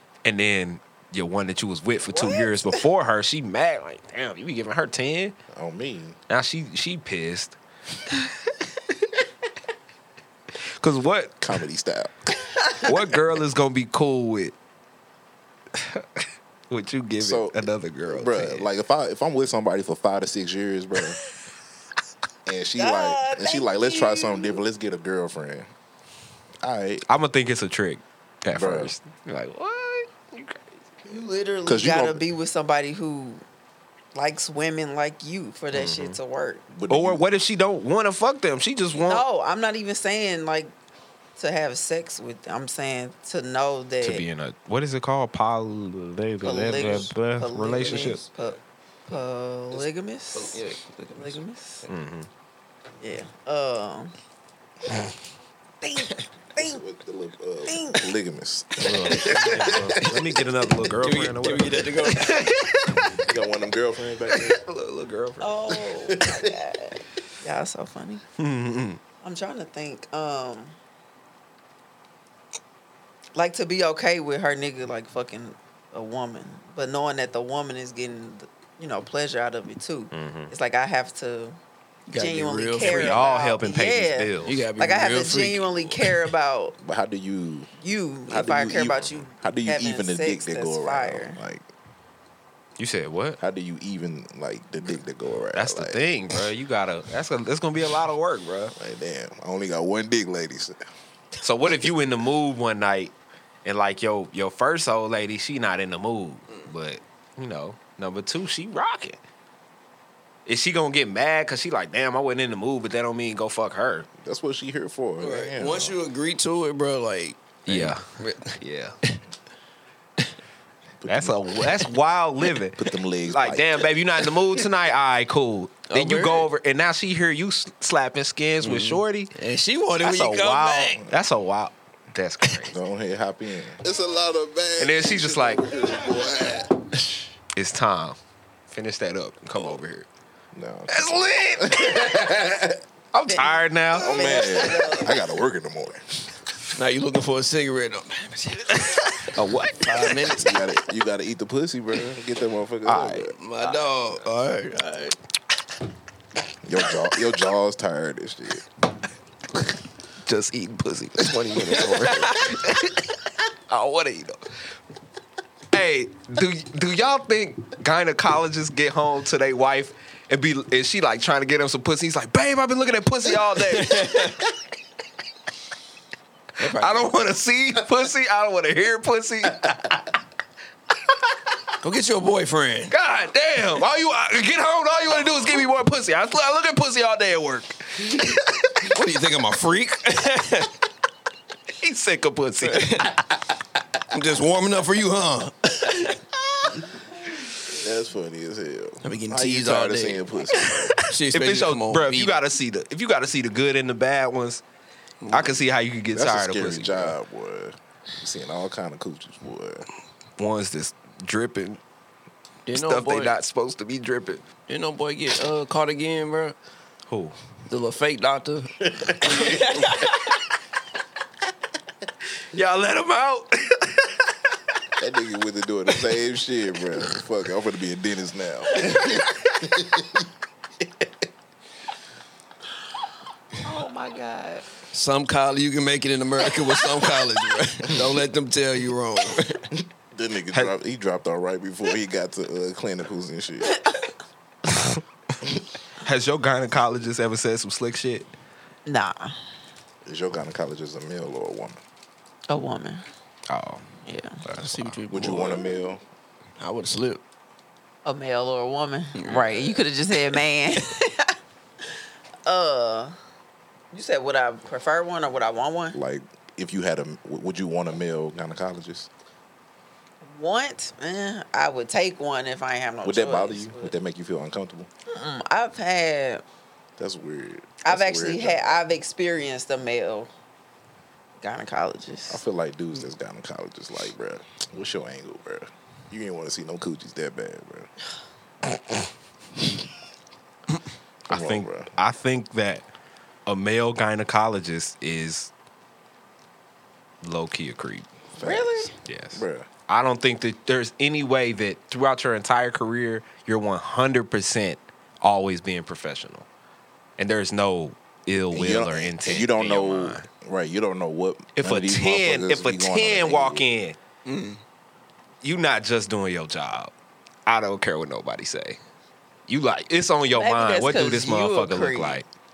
And then your one that you was with for two years before her, she mad like, damn, you be giving her ten. On me. Now she she pissed. Cause what Comedy style. what girl is gonna be cool with what you giving So, another girl? Bruh, 10? like if I if I'm with somebody for five to six years, bruh, and she like and she like, let's try something different, let's get a girlfriend. All right. I'ma think it's a trick at Bruh. first. You're like, what? You crazy. You literally 'Cause you gotta gonna- be with somebody who likes women like you for that Mm-hmm. shit to work. But do Or you- what if she don't wanna fuck them? She just want No, I'm not even saying like to have sex with. I'm saying to know that to be in a what is it called? Poly polyg- relationship. polygamous- po- polygamous, Yeah, polygamous. Mm-hmm. Yeah. Um. think, think, with the little, uh, think. ligaments? Let me get another little Did we, girlfriend or did we get whatever. that to go? You got one of them girlfriends back there? Little, little girlfriend. Oh my god, y'all so funny. I'm trying to think. Um, like to be okay with her nigga like fucking a woman, but knowing that the woman is getting you know pleasure out of it too. It's like I have to gotta be genuinely real care. free. We all about- helping pay yeah. these bills. You gotta be Like I have real to freaky. genuinely care about But how do you you How if do I you care even- about you. How do you having even the dick sex that that's go around? fire. Like, you said what? how do you even like the dick that go around? That's the Like, thing, bro. You gotta. That's gonna. That's gonna be a lot of work, bro. Like, damn, I only got one dick, ladies. So what if you in the mood one night, and like yo your first old lady, she not in the mood, but you know number two, she rocking. Is she gonna get mad? Cause she like, damn, I wasn't in the mood, but that don't mean go fuck her. That's what she here for. Like, damn. Once you agree to it, bro, like Yeah, re- yeah. that's a that's wild living. put them legs Like, like damn, baby, you not in the mood tonight? All right, cool. Then you go word. over, and now she hear you s- slapping skins with Shorty. and she wanted when That's you a come wild. back. That's a wild. That's crazy. Go ahead, hop in. It's a lot of bang. And then she's just like- Over here, boy. it's time. Finish that up and come over here. No, That's lit. I'm tired now. oh man, I gotta work in the morning. Now you looking for a cigarette? Oh, A what? Five minutes. You gotta, you gotta eat the pussy, bro. Get that motherfucker. All All right. right. My dog. All right, all right. Your jaw, your jaw's tired and shit. Just eating pussy for 20 minutes. Over. I don't want to eat them. Hey, do do y'all think gynecologists get home to their wife and be and she like trying to get him some pussy? He's like, babe, I've been looking at pussy all day. I don't want to see pussy. I don't want to hear pussy. Go get your boyfriend. God damn! All you uh, get home, all you want to do is give me more pussy. I, I look at pussy all day at work. What do you think I'm a freak? He's sick of pussy. I'm just warming up for you, huh? That's funny as hell. I be getting How you teased all tired of day. seeing pussy. She if expect you it's to your come on bro, if beat. you gotta see the if you gotta see the good and the bad ones, I can see how you could get That's tired a scary of pussy. job, boy. You seeing all kind of coochies, boy. Ones that's dripping Didn't stuff boy, they not supposed to be dripping. Didn't no boy get uh, caught again, bro? Who? The little fake doctor. Y'all let him out. That nigga with it doing the same shit, bro. Fuck, it, I'm gonna be a dentist now. Oh my god. Some college you can make it in America with some college, bro. Don't let them tell you wrong. That nigga Hey. dropped. He dropped all right before he got to uh, clinicals and shit. Has your gynecologist ever said some slick shit? Nah, Is your gynecologist a male or a woman? a woman. Oh, all. Yeah. I see what you Would you want a meal? I would have slipped. A male or a woman. Right. You could have just said man. uh you said would I prefer one or would I want one? Like, if you had a, would you want a male gynecologist? Want? Eh, I would take one if I ain't have no Would choice. that bother you? but- Would that make you feel uncomfortable? Mm, I've had That's weird. I've That's actually weird, had though. I've experienced a male I gynecologist. feel like dudes that's gynecologists, like, bruh, what's your angle, bruh? You ain't want to see no coochies that bad, bruh. I Come on, think bruh. I think that a male gynecologist is low key a creep. Facts. Really? Yes. Bruh. I don't think that there's any way that throughout your entire career you're 100% always being professional. And there's no ill And you will don't- or and intent. You don't in your know, mind. right? You don't know what. if none a of these 10 motherfuckers if a be going on Mm-hmm. a 10 date walk with. in, you not just doing your job. I don't care what nobody say. You like it's on your Maybe mind. that's What do 'cause this you a motherfucker look creep. like?